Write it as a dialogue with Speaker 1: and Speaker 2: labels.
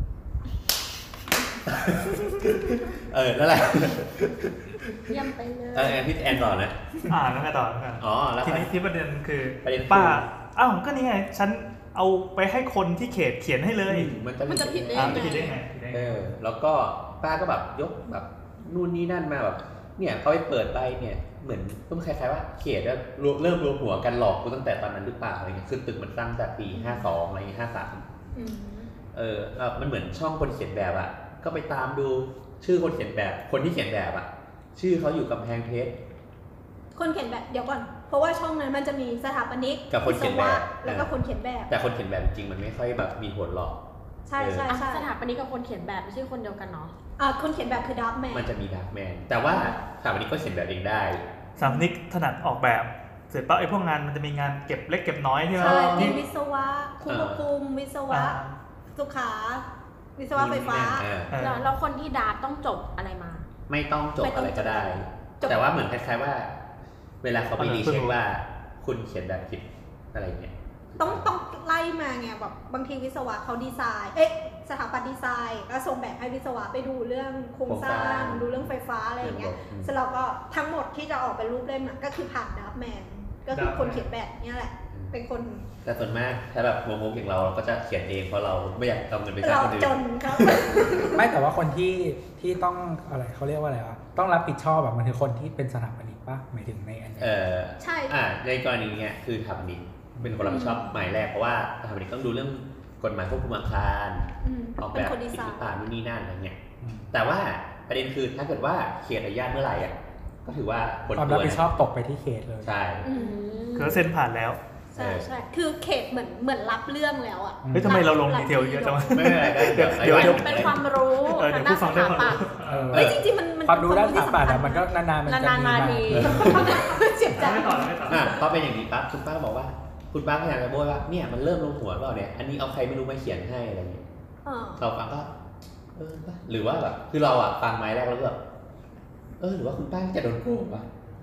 Speaker 1: เออแล้วแหละ
Speaker 2: เยี่ยมไปเลย
Speaker 1: เออแอนพี่แอนต่อนะ
Speaker 3: อ่าแล้วไงต่อแล้วไงต่อ
Speaker 1: อ๋อ แล้ว
Speaker 3: ที
Speaker 1: ไป
Speaker 3: นี้ที่ประเด็นคือ
Speaker 1: ประเด็นคือ
Speaker 3: ป้าอ้าวก็นี่ไง ฉันเอาไปให้คนที่เขตเขียนให้เลย
Speaker 1: มันจะ
Speaker 2: มันจะผิดได้
Speaker 3: อ่า
Speaker 1: อ่ะ
Speaker 3: จะผิดได้ไงผิดได้ไง
Speaker 1: เออ แล้วก็ป้าก็แบบยกแบบนู่นนี่นั่นมาแบบ เนี่ยเขาไปเปิดใบเนี่ย เหมือนต้องคล้ายๆว่าเขตอะรวมเริ่มรวมหัวกันหลอกกูตั้งแต่ตอนนั้นหรือเปล่าอะไรเงี้ย คือตึกมันตั้งแต่ปีห้าสองอะไรห้าสาม
Speaker 2: อืม
Speaker 1: เออเออมันเหมือนช่องคนเขียนแบบอะก็ไปตามดูชื่อคนเขียนแบบ คนที่เขียนแบบอะชื่อเขาอยู่กำแพงเพชร
Speaker 2: คนเขียนแบบเดี๋ยวก่อน เพราะว่าช่องนั้นมันจะมีสถาปนิก
Speaker 1: กับคนเขียนแบบ
Speaker 2: วิศวะแล้วก็คนเขียนแบบ
Speaker 1: แต่คนเขียนแบบจริงมันไม่ค่อยแบบมีหัวหลอก
Speaker 2: ใช่ใช่ใช่
Speaker 4: สถาปนิกกับคนเขียนแบบไม่ใช่คนเดียวกันเนาะ
Speaker 2: อ่ะคนเขียนแบบคือดับแมน
Speaker 1: มันจะมีดาร์กแมน แต่ว่าสถาปนิกก็เขียนแบบเองได้
Speaker 3: สามนิกถนัดออกแบบ เสร็จปั๊บไอพวกงานมันจะมีงานเก็บเล็กเก็บน้อยใช่ไหม
Speaker 2: ใช่มี
Speaker 3: ที่
Speaker 2: วิศวะควบคุมวิศวะ
Speaker 3: อ่า
Speaker 2: สุขา วิศวะไฟฟ้า
Speaker 1: เออ
Speaker 3: เออ
Speaker 4: แล้วแล้วคนที่ดาร์ตต้องจบอะไรมา
Speaker 1: ไม่ต้องจบอะไรก็ได้
Speaker 2: จบ
Speaker 1: แต่ว่าเหมือนคล้ายๆว่า เวลาเขาไปรีเช็คว่า คุณเขียนแบบผิดอะไรเงี้ย
Speaker 2: ต้องต้องไล่มาไงแบบบางทีวิศวะเขาดีไซน์ เอ๊ะสถาปัตย์ดีไซน์ก็ส่งแบบให้วิศวะไปดูเรื่องโครงสร้าง ดูเรื่องไฟฟ้าอะไรอย่างเงี้ย
Speaker 1: อืม
Speaker 2: สำหรับก็ทั้งหมดที่จะออกเป็นรูปเล่มอะก็คือผ่านดับแมนก็คือคนเขียนแบบเนี่ยแหละ เป็นคน
Speaker 1: แต่ส่วนมากถ้าแบบงงๆอย่างเราเราก็จะเขียนเองเพราะเราไม่อยากเอาเงินไปจ้าง
Speaker 2: เรา
Speaker 1: คนอื่น
Speaker 2: จนครับ
Speaker 5: ไม่แต่ว่าคนที่ที่ต้องอะไรเขาเรียกว่าอะไรวะ ต้องรับผิดชอบแบบมันคือคนที่เป็นสถาปนิกปะหมายถึงในอันเนี้ย
Speaker 1: เออ
Speaker 2: ใช่
Speaker 1: อ่าในกรณีเนี้ยคือสถาปนิกเป็นคนรับผิดชอบหมายแรกเพราะว่าสถาปนิกต้องดูเรื่องกฎหมายควบคุมอาคาร
Speaker 2: ม
Speaker 1: ออกแบ
Speaker 2: เป็น
Speaker 1: บ
Speaker 2: คน
Speaker 1: ผิ
Speaker 2: ดี
Speaker 1: ด
Speaker 2: ไซ
Speaker 1: หรือ
Speaker 2: น์
Speaker 1: เปล่านู่นนี่นั่นอะไรเงี้ย
Speaker 5: อืม
Speaker 1: แต่ว่าประเด็นคือถ้าเกิดว่าเขียนอนุญาตเมื่อไหร่อ่ะก็ถือว่าหมด
Speaker 5: ความ
Speaker 1: ตั
Speaker 5: รับ
Speaker 1: ว
Speaker 5: ผิด
Speaker 1: นะ
Speaker 5: ชอบตกไปที่เขตเลย
Speaker 1: ใช่
Speaker 2: อืม
Speaker 3: คือเซ็นผ่านแล้ว
Speaker 2: ใช่ใช่คือเขตเหมือนเหมือนรับเรื่องแล้วอ่ะ
Speaker 3: เฮ้ยทำไมเราลงดีเทลเยอะจังวะ
Speaker 1: ไม่เป็นไรได้เดี๋ยว
Speaker 3: เดี๋ยวเดี๋ยว
Speaker 4: เป็นความรู้
Speaker 3: เออเดี๋ยวผู้ฟังได้ความรู้
Speaker 5: เออ
Speaker 2: ไม่จริงๆมันมัน
Speaker 5: ความรู้ด้านสถาปัตย์
Speaker 2: เป็
Speaker 5: อะมันก็นานๆมันจะ
Speaker 4: นานๆมา
Speaker 5: มา
Speaker 4: ที
Speaker 5: เออ
Speaker 2: เจ็บ จะ
Speaker 3: ไม่ต่อแล้วไม่ต่อ
Speaker 1: อ่ะพอเป็นอย่างนี้ปั๊บคุณป้าก็บอกว่า คุณป้าก็อยากจะโบยว่าเนี่ยมันเริ่มลงหัวเปล่าเนี่ยอันนี้เอาใครไม่รู้มาเขียนให้อะไรอย่างเงี้ย
Speaker 2: เออ
Speaker 1: เราฟังก็เออป่ะหรือว่าแบบคือเราอ่ะฟังไม้แรกแล้วก็แบบเออหรือว่าคุณป้าจะโดนโกงป่ะ